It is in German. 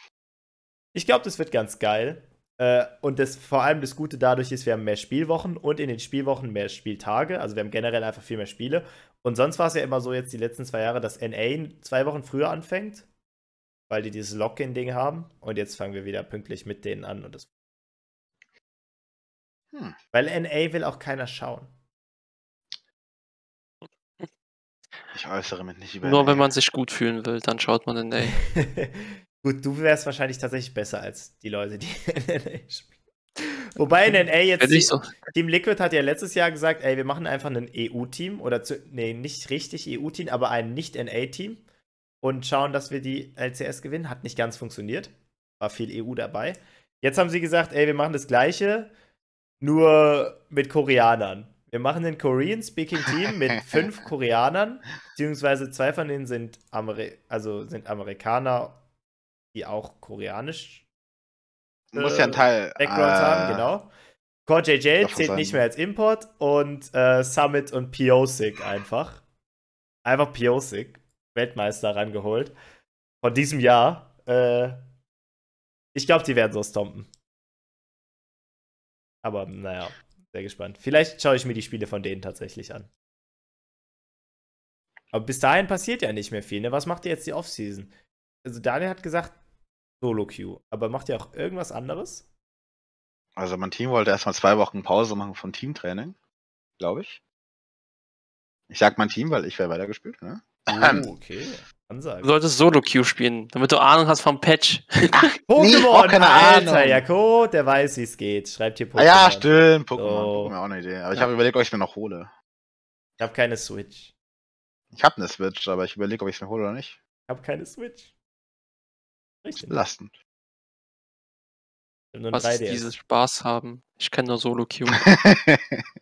Ich glaube, das wird ganz geil. Äh, und das vor allem das Gute dadurch ist, wir haben mehr Spielwochen und in den Spielwochen mehr Spieltage. Also wir haben generell einfach viel mehr Spiele. Und sonst war es ja immer so jetzt die letzten zwei Jahre, dass NA zwei Wochen früher anfängt, weil die dieses Lock-in-Ding haben. Und jetzt fangen wir wieder pünktlich mit denen an. Und das Hm. weil NA will auch keiner schauen. Ich äußere mich nicht über. Nur NA. wenn man sich gut fühlen will, dann schaut man in NA. Gut, du wärst wahrscheinlich tatsächlich besser als die Leute, die in NA spielen. Wobei in NA jetzt ich so, Team Liquid hat ja letztes Jahr gesagt, ey, wir machen einfach ein EU-Team oder zu, nee, nicht richtig EU-Team, aber ein Nicht-NA-Team und schauen, dass wir die LCS gewinnen. Hat nicht ganz funktioniert. War viel EU dabei. Jetzt haben sie gesagt, ey, wir machen das Gleiche, nur mit Koreanern. Wir machen ein Korean-Speaking-Team mit fünf Koreanern, beziehungsweise zwei von denen sind, Ameri also sind Amerikaner, die auch koreanisch Du musst ja einen Teil. Backgrounds äh, haben, genau. Core JJ zählt sein. nicht mehr als Import und äh, Summit und Piosik einfach. Einfach Piosik, Weltmeister rangeholt. Von diesem Jahr. Äh, ich glaube, die werden so stompen. Aber naja, sehr gespannt. Vielleicht schaue ich mir die Spiele von denen tatsächlich an. Aber bis dahin passiert ja nicht mehr viel. Ne? Was macht ihr jetzt die Offseason? Also Daniel hat gesagt Solo-Queue. Aber macht ihr auch irgendwas anderes? Also mein Team wollte erstmal zwei Wochen Pause machen von Teamtraining, glaube ich. Ich sag mein Team, weil ich wäre weitergespielt, ne? Oh, okay. du Ansage. solltest Solo-Queue spielen, damit du Ahnung hast vom Patch. Pokémon, ich keine Alter, Ahnung. Jako, der weiß, wie es geht. Schreibt hier Pokémon. Ah ja, stimmt, Pokémon. So. Pokémon auch eine Idee. Aber ich Ja. habe überlegt, ob ich es mir noch hole. Ich habe keine Switch. Ich habe eine Switch, aber ich überlege, ob ich es mir hole oder nicht. Ich habe keine Switch. Richtig. Ein Was ist 3DS. dieses Spaß haben? Ich kenne nur Solo-Queue.